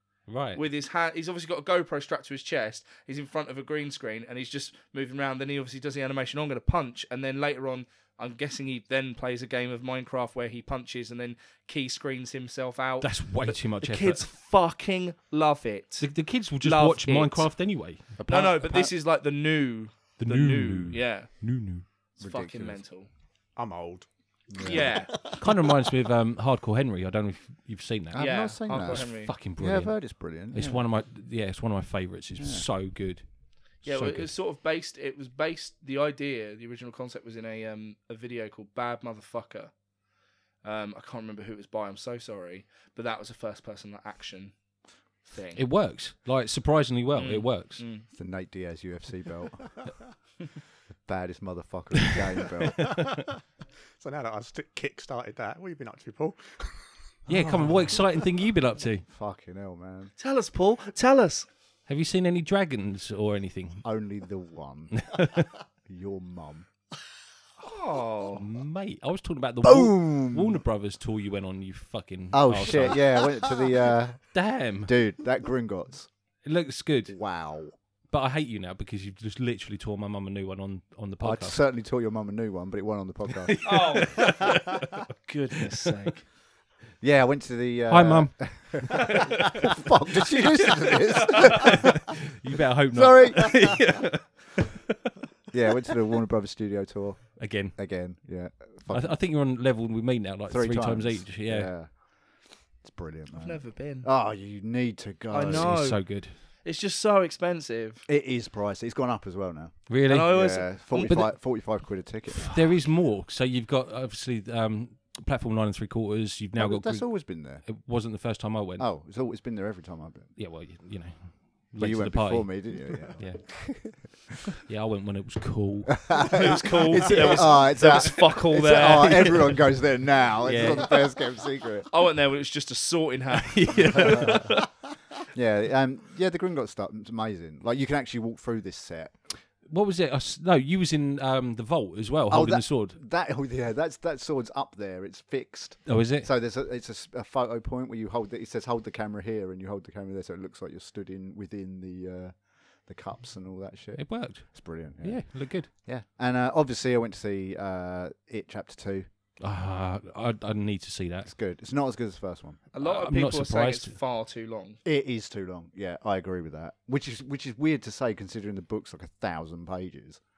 Right. with his hand. He's obviously got a GoPro strapped to his chest. He's in front of a green screen and he's just moving around. Then he obviously does the animation. "Oh, I'm going to punch, and then later on, I'm guessing he then plays a game of Minecraft where he punches and then key screens himself out. That's way too much the effort. kids fucking love it. the, the kids will just Love watch it. Minecraft anyway. no, no, but this is like the new, The the, new- new, yeah, No, no. it's fucking Ridiculous. mental. I'm old. Yeah, Kind of reminds me of um, Hardcore Henry. I don't know if you've seen that. I've yeah. not seen Hardcore that. It's Henry. Fucking Yeah, brilliant. I've heard it's brilliant. It's yeah. one of my yeah, it's one of my favourites. It's so good. Yeah, so well, it good. was sort of based. It was based. The idea, the original concept, was in a um a video called "Bad Motherfucker." Um, I can't remember who it was by. I'm so sorry, but that was a first person action thing. It works like surprisingly well. Mm, It works. It's the Nate Diaz UFC belt. Baddest motherfucker in the game belt. So now that I've st- kick-started that, what have you been up to, Paul? Yeah, come on. Oh. What exciting thing you been up to? Fucking hell, man. tell us, Paul. Tell us. Have you seen any dragons or anything? Only the one. Your mum. Oh, Mate, I was talking about the Wa- Warner Brothers tour you went on. You fucking Oh arsehole. shit! Yeah, I went to the uh, Damn, dude that Gringotts. it looks good. Wow. But I hate you now because you've just literally torn my mum a new one on on the I'd podcast. certainly taught your mum a new one, but it won't on the podcast. Oh, goodness sake. yeah, I went to the. Uh, Hi, mum. Fuck, did she listen to this? You better hope not. Sorry. yeah, I went to the Warner Brothers studio tour Again, again. Yeah. I, Fucking I think you're on level with me now, like three, times. each. Yeah, It's brilliant, man. I've never been. Oh, you need to go. I It's- know. it's No. so good. It's just so expensive. It is pricey. It's gone up as well now. Really, And I always, yeah, But 45, the- 45 quid a ticket. there is more. So you've got obviously um, platform nine and three quarters. You've now got. Oh, That's Gre- always been there. It wasn't the first time I went. Oh, it's always been there every time I've been. Yeah, well, you, you know, Well, late you to the went party. before me, didn't you? Yeah. Yeah, yeah, I went when it was cool. it was cool. It's, there was, oh, it's there a- was fuck all it's a- there. oh, everyone goes there now. It's Yeah. not the first kept secret. I went there when it was just a sorting hat. Yeah, um, yeah. The Gringotts stuff. It's amazing. Like you can actually walk through this set. What was it? I s no, you was in um, the vault as well, holding Oh, that- the sword. That oh yeah, that's that sword's up there. It's fixed. Oh, is it? So there's a, it's a s- a, photo point where you hold it. It says hold the camera here, and you hold the camera there, so it looks like you're stood in within the uh, the cups and all that shit. it worked. It's brilliant. Yeah, Yeah, it looked good. yeah. And uh, obviously, I went to see uh, it chapter two. Ah, I, I need to see that. It's good. It's not as good as the first one. A lot of I'm not people are saying it's surprised. far too long. It is too long. Yeah, I agree with that. Which is which is weird to say considering the book's like a thousand pages.